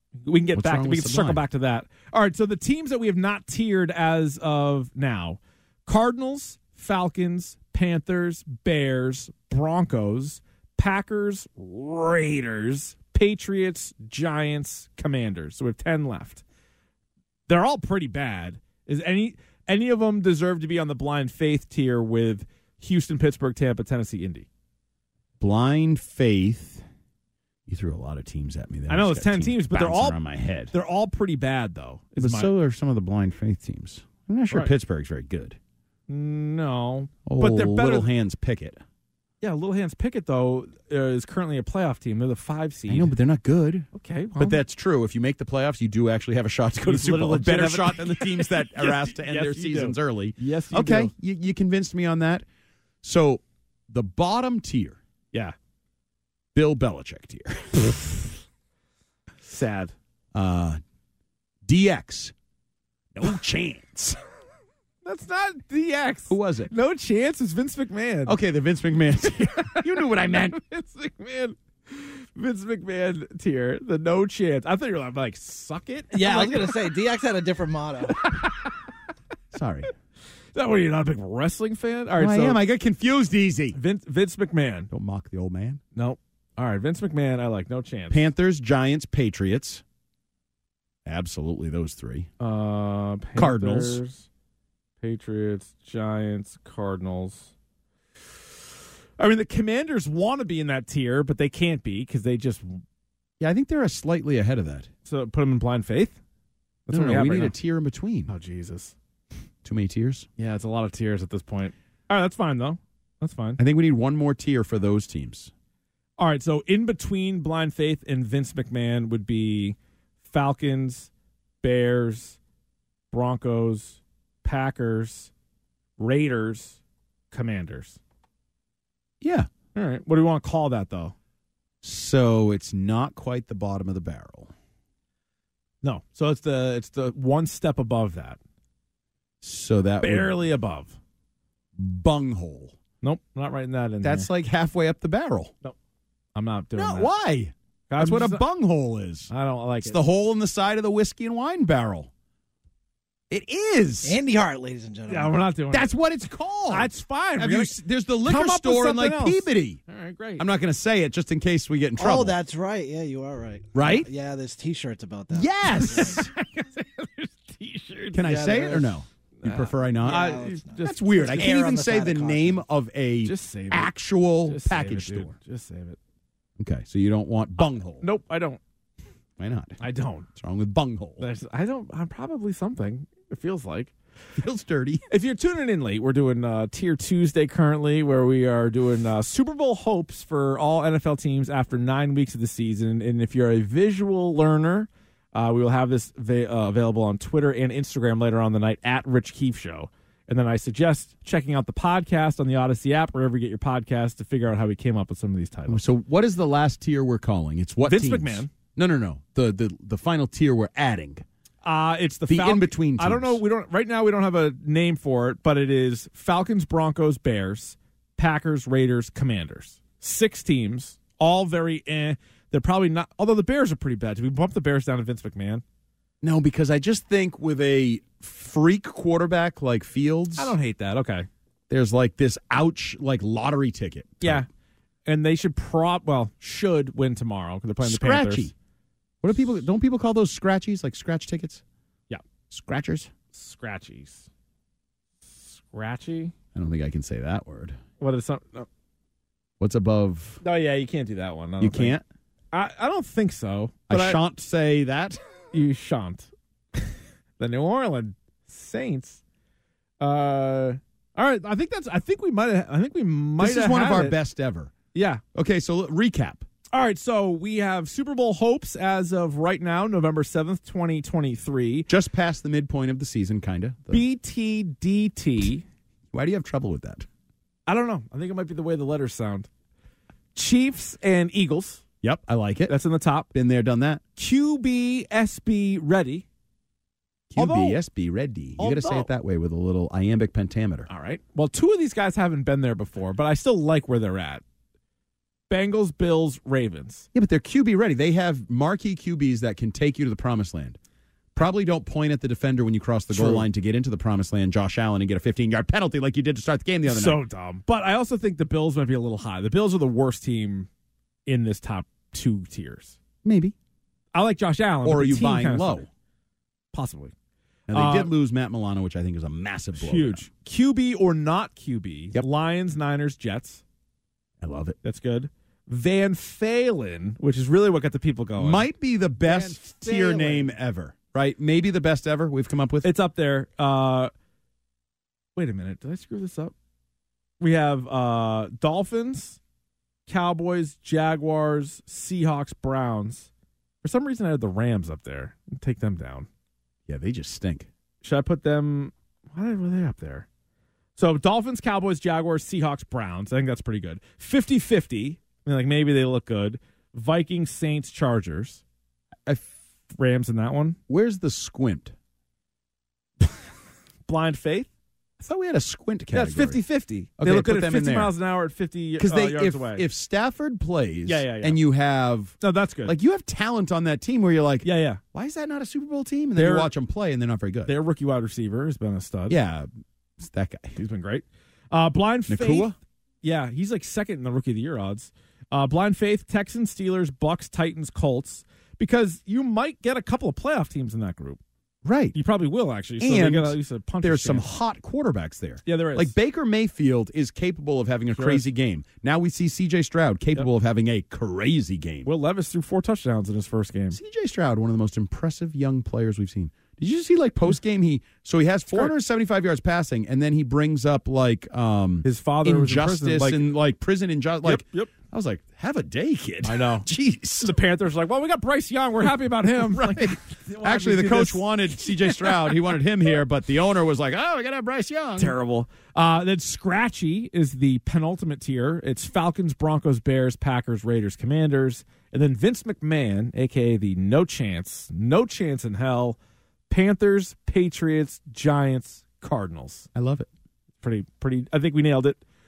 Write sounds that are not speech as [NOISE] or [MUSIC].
We can get What's back. wrong We with can circle Sublime? back to that. All right. So the teams that we have not tiered as of now: Cardinals, Falcons, Panthers, Bears, Broncos, Packers, Raiders, Patriots, Giants, Commanders. So we have ten left. They're all pretty bad. Is any any of them deserve to be on the blind faith tier with Houston, Pittsburgh, Tampa, Tennessee, Indy? Blind faith. You threw a lot of teams at me there. I know, Just it's got 10 teams, but they're bouncing all- around my head. They're all pretty bad though. is But my- so are some of the blind faith teams. I'm not sure Right. Pittsburgh's very good. No, Oh, but they're better. little hands Pickett. yeah, Little Hands Pickett though uh, is currently a playoff team. They're the five seed. I know, but they're not good. okay, well, But that's true. If you make the playoffs, you do actually have a shot to go Uh-huh. You to Super Bowl. literally A better have a- shot [LAUGHS] than the teams that are Yes, asked to end yes, their you do. seasons early. yes, you okay, do. You, you convinced me on that. So the bottom tier, yeah, Bill Belichick tier, sad. uh, DX, [LAUGHS] no chance. That's not DX. Who was it? No chance. It's Vince McMahon. Okay, the Vince McMahon. [LAUGHS] tier. Oh, you knew what I meant. [LAUGHS] Vince McMahon. Vince McMahon tier. The no chance. I thought you were like, like, suck it. [LAUGHS] Yeah, I was gonna say DX had a different motto. [LAUGHS] [LAUGHS] Sorry, Is that what you're not a big wrestling fan? All right, Oh, I so am. I got confused easy. Vince Vince McMahon. Don't mock the old man. Nope. All right, Vince McMahon. I like no chance. Panthers, Giants, Patriots. Absolutely, those three. Uh, Cardinals. Panthers, Patriots, Giants, Cardinals. I mean, the Commanders want to be in that tier, but they can't be because they just Yeah, I think they're a slightly ahead of that. so put them in blind faith. That's what no, no, we have we right need now. a tier in between. oh Jesus! Too many tiers. Yeah, it's a lot of tiers at this point. All right, that's fine though. That's fine. I think we need one more tier for those teams. All right, so in between blind faith and Vince McMahon would be Falcons, Bears, Broncos, Packers, Raiders, Commanders. Yeah. All right. What do we want to call that though? So it's not quite the bottom of the barrel. No. So it's the it's the one step above that. So that would- Barely above. bunghole. Nope. I'm not writing that in That's there. like halfway up the barrel. I'm not doing No, that. why? I'm That's what a just- bunghole is. I don't like It's it. the hole in the side of the whiskey and wine barrel. It is. Andy Hart, ladies and [LAUGHS] yeah, gentlemen. we're not doing That's what it's called. That. That's fine. Have We're you gonna- s- there's the liquor come up with store in like something else. Peabody. [LAUGHS] All right, great. I'm not going to say it just in case we get in trouble. oh, that's right. Yeah, you are right. Right? Yeah, there's T-shirts about that. [LAUGHS] Yes. There's t-shirts. Can I Yeah, say there it or is. no? You prefer I not? Yeah. I- No, it's just, not. that's weird. I Err can't on even the say side the of caution. name of a Just save it. actual Just save package it, dude. store. Just save it. Okay, so you don't want bunghole. Nope. I don't. Why not? I don't. What's wrong with [LAUGHS] bunghole? There's, I don't. I'm probably something. It feels like. Feels dirty. If you're tuning in late, we're doing uh, Tier Tuesday currently, where we are doing uh, Super Bowl hopes for all NFL teams after nine weeks of the season. And if you're a visual learner, uh, we will have this va- uh, available on Twitter and Instagram later on the night at Rich Keefe Show. And then I suggest checking out the podcast on the Odyssey app, wherever you get your podcast, to figure out how we came up with some of these titles. So what is the last tier we're calling? It's what Vince teams? McMahon. No, no, no. The the the final tier we're adding. Uh, it's the, The Fal- in-between I don't know. teams. We don't right now. We don't have a name for it, but it is Falcons, Broncos, Bears, Packers, Raiders, Commanders. Six teams, all very. Eh. They're probably not. Although the Bears are pretty bad. Did we bump the Bears down to Vince McMahon? No, because I just think with a freak quarterback like Fields, I don't hate that. Okay. there's like this ouch like lottery ticket. type. Yeah. And they should prop. Well, should win tomorrow. 'cause They're playing the Panthers. Scratchy. What do people don't people call those scratchies like scratch tickets? Yeah. Scratchers? Scratchies. Scratchy. I don't think I can say that word. What is some? No. What's above Oh yeah, you can't do that one. I You don't think. can't? I, I don't think so. but I shan't say that. you shan't. [LAUGHS] the New Orleans Saints. Uh, all right. I think that's. I think we [LAUGHS] might. have I think we might. This is have one of had our it. best ever. Yeah. Okay, so l- recap. All right, so we have Super Bowl hopes as of right now, November 7th, 2023. Just past the midpoint of the season, kind of. BTDT. Why do you have trouble with that? I don't know. I think it might be the way the letters sound. Chiefs and Eagles. Yep, I like it. That's in the top. Been there, done that. QBSB ready. Although- QBSB ready. You got to say although- Ah. it that way with a little iambic pentameter. All right. Well, two of these guys haven't been there before, but I still like where they're at. Bengals, Bills, Ravens. Yeah, but they're QB ready. They have marquee QBs that can take you to the promised land. Probably don't point at the defender when you cross the goal True. line to get into the promised land, Josh Allen, and get a 15 yard penalty like you did to start the game the other night. So dumb. But I also think the Bills might be a little high. The Bills are the worst team in this top two tiers. Maybe. I like Josh Allen. Or but are the you team buying kinda low? sucks. Possibly. Now, they Uh, did lose Matt Milano, which I think is a massive blow. to Huge. QB or not QB. Yep. Lions, Niners, Jets. them. I love it. That's good. Van Phalen, which is really what got the people going. Might be the best Van tier Phalen. name ever, right? Maybe the best ever we've come up with. It's up there. Uh, wait a minute. Did I screw this up? We have uh, Dolphins, Cowboys, Jaguars, Seahawks, Browns. For some reason, I had the Rams up there. Take them down. yeah, they just stink. Should I put them? Why were they up there? So Dolphins, Cowboys, Jaguars, Seahawks, Browns. I think that's pretty good. 50 50. I mean, like maybe they look good. Vikings, Saints, Chargers. I f- Rams in that one. Where's the squint? Blind Faith. I thought we had a squint That's category. 50 50. Okay, they look put good at them in 50 there. miles an hour at 50 Because uh, they, yards if, away. if Stafford plays Yeah, yeah, yeah. and you have, no, that's good. like, you have talent on that team where you're like, yeah, yeah. why is that not a Super Bowl team? And then you They're- watch them play and they're not very good. Their rookie wide receiver has been a stud. Yeah, it's that guy. He's been great. Uh, Blind Faith. Nakua? Yeah, he's like second in the rookie of the year odds. Uh, Blind Faith, Texans, Steelers, Bucks, Titans, Colts. Because you might get a couple of playoff teams in that group. Right. You probably will actually. So they And got at least a punch. There's some hot quarterbacks there. Yeah, there is. Like Baker Mayfield is capable of having a Sure. crazy game. Now we see CJ Stroud capable of having a crazy game. Will Levis threw four touchdowns in his first game. CJ Stroud, one of the most impressive young players we've seen. Did you see like post game he so he has 475 yards passing and then he brings up like um His father was injustice in prison. Like, and like prison injustice like yep. I was like have a day kid. I know. [LAUGHS] [LAUGHS] Jeez. The Panthers are like, well, we got Bryce Young. We're happy about [LAUGHS] him. Right. why'd Actually, we the do coach this? wanted CJ Stroud. He wanted him here, but the owner was like, "Oh, we got to have Bryce Young." terrible. Uh, then Scratchy is the penultimate tier. It's Falcons, Broncos, Bears, Packers, Raiders, Commanders, and then Vince McMahon, aka the No Chance, No Chance in Hell, Panthers, Patriots, Giants, Cardinals. I love it. Pretty, pretty. I think we nailed it